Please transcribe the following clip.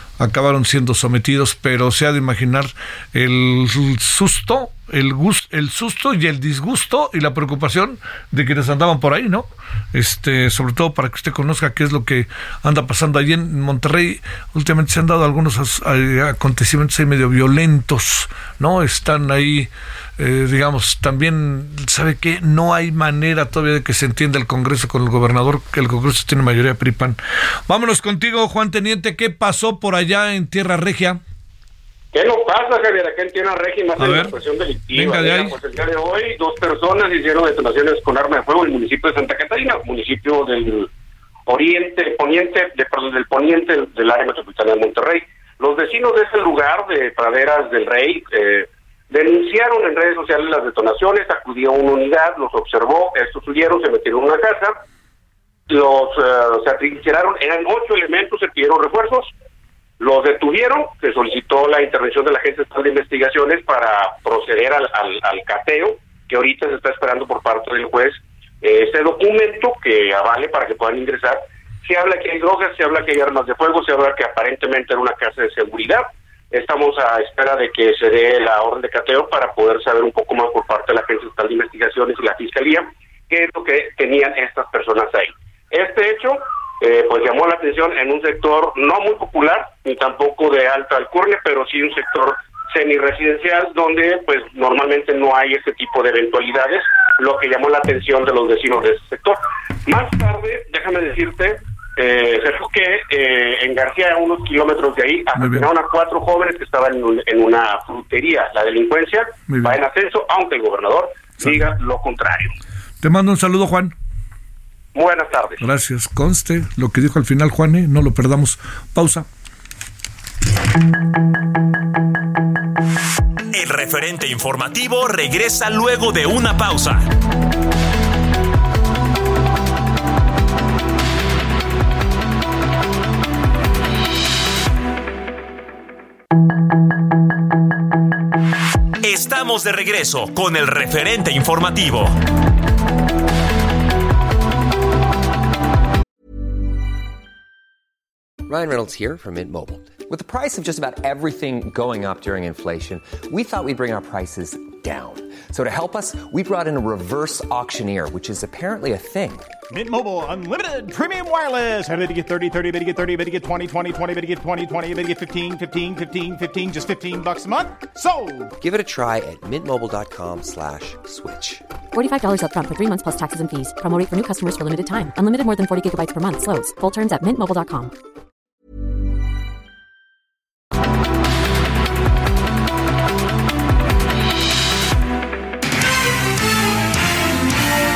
acabaron siendo sometidos, pero se ha de imaginar el susto, el, el susto y el disgusto y la preocupación de quienes andaban por ahí, ¿no? Este, sobre todo para que usted conozca qué es lo que anda pasando allí en Monterrey. Últimamente se han dado algunos acontecimientos ahí medio violentos, ¿no? Están ahí eh, digamos, también sabe que no hay manera todavía de que se entienda el Congreso con el gobernador, que el Congreso tiene mayoría PRIPAN. Vámonos contigo, Juan Teniente, ¿qué pasó por allá en Tierra Regia? ¿Qué no pasa, Javier, acá en Regia, más de la expresión delictiva? de Pues el día de hoy, dos personas hicieron detonaciones con arma de fuego en el municipio de Santa Catarina, municipio del oriente, poniente, de, perdón, del poniente del área metropolitana de Monterrey. Los vecinos de ese lugar, de Praderas del Rey, eh, denunciaron en redes sociales las detonaciones, acudió una unidad, los observó, estos huyeron, se metieron en una casa, los eh, se atrincheraron, eran ocho elementos, se pidieron refuerzos, los detuvieron, se solicitó la intervención de la Agencia Estatal de Investigaciones para proceder al, al, cateo, que ahorita se está esperando por parte del juez eh, este documento que avale para que puedan ingresar. Se habla que hay drogas, se habla que hay armas de fuego, se habla que aparentemente era una casa de seguridad. Estamos a espera de que se dé la orden de cateo para poder saber un poco más por parte de la Agencia Estatal de Investigaciones y la Fiscalía qué es lo que tenían estas personas ahí. Este hecho eh, pues llamó la atención en un sector no muy popular ni tampoco de alta alcurnia, pero sí un sector semi-residencial donde pues normalmente no hay ese tipo de eventualidades, lo que llamó la atención de los vecinos de ese sector. Más tarde, déjame decirte, eh, Sergio, que eh, en García, a unos kilómetros de ahí, asesinaron a cuatro jóvenes que estaban en, un- en una frutería. La delincuencia va en ascenso, aunque el gobernador diga lo contrario. Te mando un saludo, Juan. Buenas tardes. Gracias. Conste lo que dijo al final Juan, ¿eh? no lo perdamos. Pausa. El referente informativo regresa luego de una pausa. Estamos de regreso con el referente informativo. Ryan Reynolds here from Mint Mobile. With the price of just about everything going up during inflation, we thought we'd bring our prices down. So to help us, we brought in a reverse auctioneer, which is apparently a thing. Mint Mobile unlimited premium wireless. Ready to get 30, 30, bit to get 30, bit to get 20, 20, 20, bit to get 20, 20, bit to get 15, 15, 15, 15 just 15 bucks a month. So, Give it a try at mintmobile.com slash switch. $45 upfront for three months plus taxes and fees. Promo rate for new customers for limited time. Unlimited more than 40 gigabytes per month. Slows. Full terms at mintmobile.com.